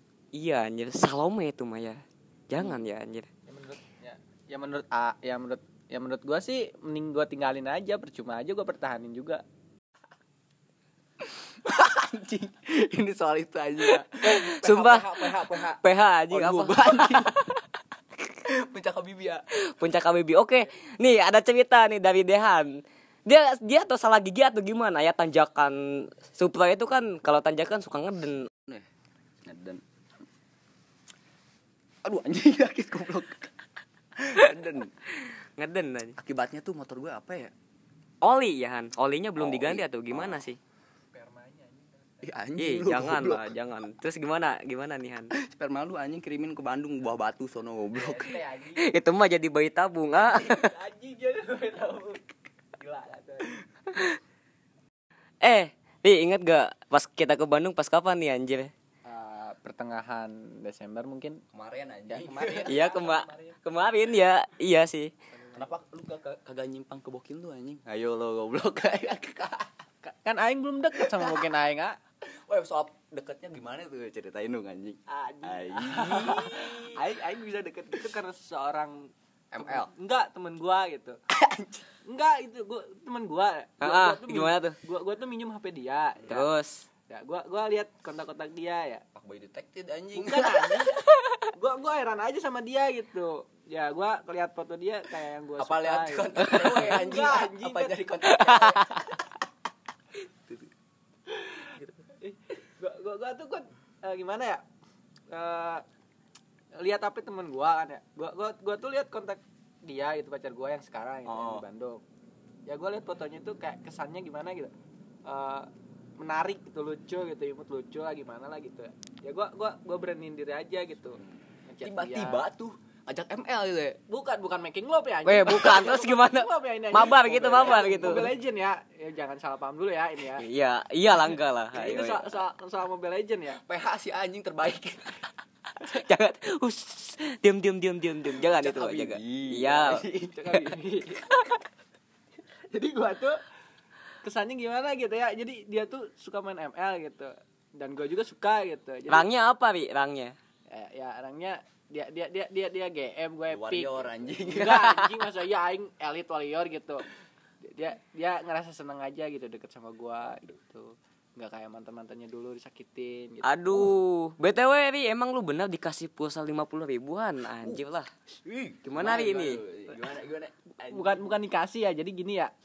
iya anjir Salome itu mah ya jangan ya anjir ya menurut ya, ya menurut A, ya menurut ya menurut gua sih mending gua tinggalin aja percuma aja gua pertahanin juga anjing ini soal itu aja Sumpah. PH PH PH PH anjing Oh, apa puncak ya. bibi ya puncak KBB oke nih ada cerita nih dari Dehan dia dia atau salah gigi atau gimana ya tanjakan Supra itu kan kalau tanjakan suka ngeden Nih, ngeden. Aduh anjing sakit goblok. Ngeden. ngeden aja. Akibatnya tuh motor gue apa ya? oli ya Han olinya belum Oli. diganti atau gimana sih Ih anjing Ih, lu jangan goblok. lah jangan terus gimana gimana nih Han Sperma lu anjing kirimin ke Bandung buah batu sono goblok. itu mah jadi bayi tabung ah Anjing dia udah tahu. Gila kata. eh Ih, ingat gak pas kita ke Bandung pas kapan nih anjir Eh, pertengahan Desember mungkin Kemarin ya anjing. kemarin. iya kema kemarin ya iya sih Kenapa lu kagak kagak nyimpang ke bokin lu anjing? Ayo lo goblok. kan aing belum deket sama mungkin aing ah. Wah, soal deketnya gimana tuh ceritain dong anjing. Anjing. Anjing. Aing aing bisa deket itu karena seorang ML. Enggak, temen gua gitu. Enggak, itu gua temen gua. Gua- Ah, ah, gua gimana tuh? Gua gua tuh minjem HP dia. ya. terus Ya, gua gua lihat kontak-kontak dia ya. Pak boy detected anjing. Bukan anjing. gua gua heran aja sama dia gitu. Ya, gua lihat foto dia kayak yang gua apa lihat gitu. kontak cewek anjing, Enggak, anjing, apa kan. jadi kontak Ih, gua, gua, gua tuh gua eh, gimana ya? Eh lihat HP temen gua kan ya. Gua gua, gua tuh lihat kontak dia gitu pacar gua yang sekarang gitu, yang Oh. di Bandung. Ya gua lihat fotonya tuh kayak kesannya gimana gitu. Eh menarik gitu lucu gitu imut lucu lah gimana lah gitu ya gua gua gua beraniin diri aja gitu Ngechat tiba-tiba dia. tuh ajak ML gitu ya bukan bukan making love ya anjing. Weh, bukan. Terus gimana? Making love ya, ini anjing. Mabar gitu, Mobile- mabar gitu. Mobile Legend ya. ya jangan salah paham dulu ya ini ya iya iya lah enggak lah Ayo, ini soal, ayo. soal, soal Mobile Legend ya PH si anjing terbaik jangan Hus, diam diam diam diam diam jangan Cak itu Pak, Habibie. jaga iya Cakap ini. jadi gua tuh kesannya gimana gitu ya jadi dia tuh suka main ML gitu dan gua juga suka gitu jadi rangnya apa ri rangnya ya, ya orangnya dia dia dia dia dia GM gue epic warrior anjing enggak anjing masa iya aing elite warrior gitu dia dia ngerasa seneng aja gitu deket sama gua gitu nggak kayak mantan mantannya dulu disakitin gitu. aduh btw ri emang lu benar dikasih pulsa lima puluh ribuan anjir lah Ih, Gimana, Ri, ini? gimana gimana Anjing. bukan bukan dikasih ya jadi gini ya